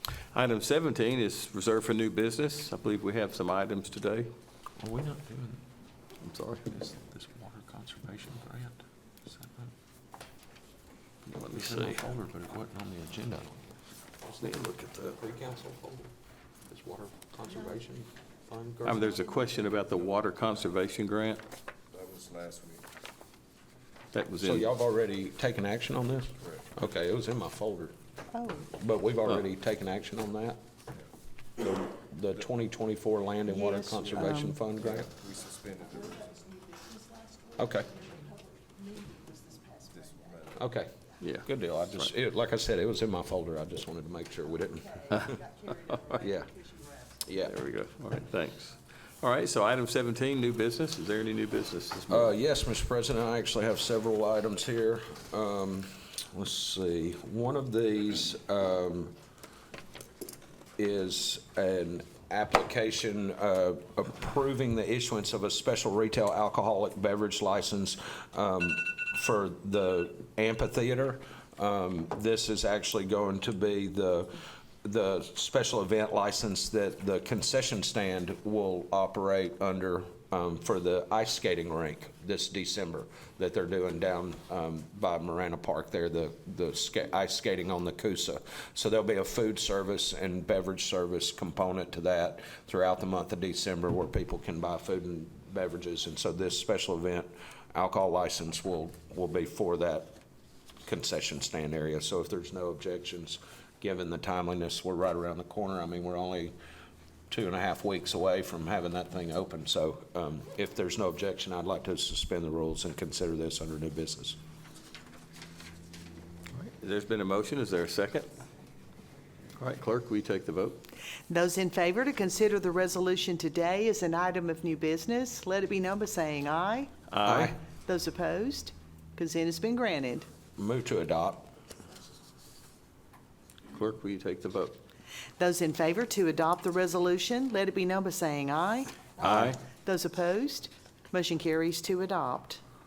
Item 17 is reserved for new business. I believe we have some items today. Are we not doing I'm sorry. this, this water conservation grant? Is that not- Let me It's in my see. folder, but it wasn't on the agenda. Just need to look at that. Pre-council folder, this water conservation fund Um, There's a question about the water conservation grant. That was last week. That was So in, y'all have already taken action on this? Okay, it was in my folder, Oh, but we've already taken action on that? The 2024 Land and Water Yes, Conservation um, Fund grant? We suspended the rules Okay, this month. okay. yeah. Good deal. I just, it, like I said, it was in my folder. I just wanted to make sure we didn't. Yeah. Yeah. There we go. All right, thanks. All right, so item 17, new business. Is there any new business this morning? Uh, yes, Mr. President, I actually have several items here. Um, let's see, one of these, um, is an application, uh, approving the issuance of a special retail alcoholic beverage license, um, for the amphitheater. Um, this is actually going to be the, the special event license that the concession stand will operate under um, for the ice skating rink this December that they're doing down um, by Marana Park there, the, the ska- ice skating on the Coosa. So there'll be a food service and beverage service component to that throughout the month of December where people can buy food and beverages. And so this special event alcohol license will, will be for that concession stand area. So if there's no objections, given the timeliness, we're right around the corner. I mean, we're only two and a half weeks away from having that thing open. So um, if there's no objection, I'd like to suspend the rules and consider this under new business. There's been a motion. Is there a second? All right, clerk, will you take the vote? Those in favor to consider the resolution today as an item of new business, let it be known by saying aye. Aye. Those opposed, consent has been granted. Move to adopt. Clerk, will you take the vote? Those in favor to adopt the resolution, let it be known by saying aye. Aye. Those opposed, motion carries to adopt.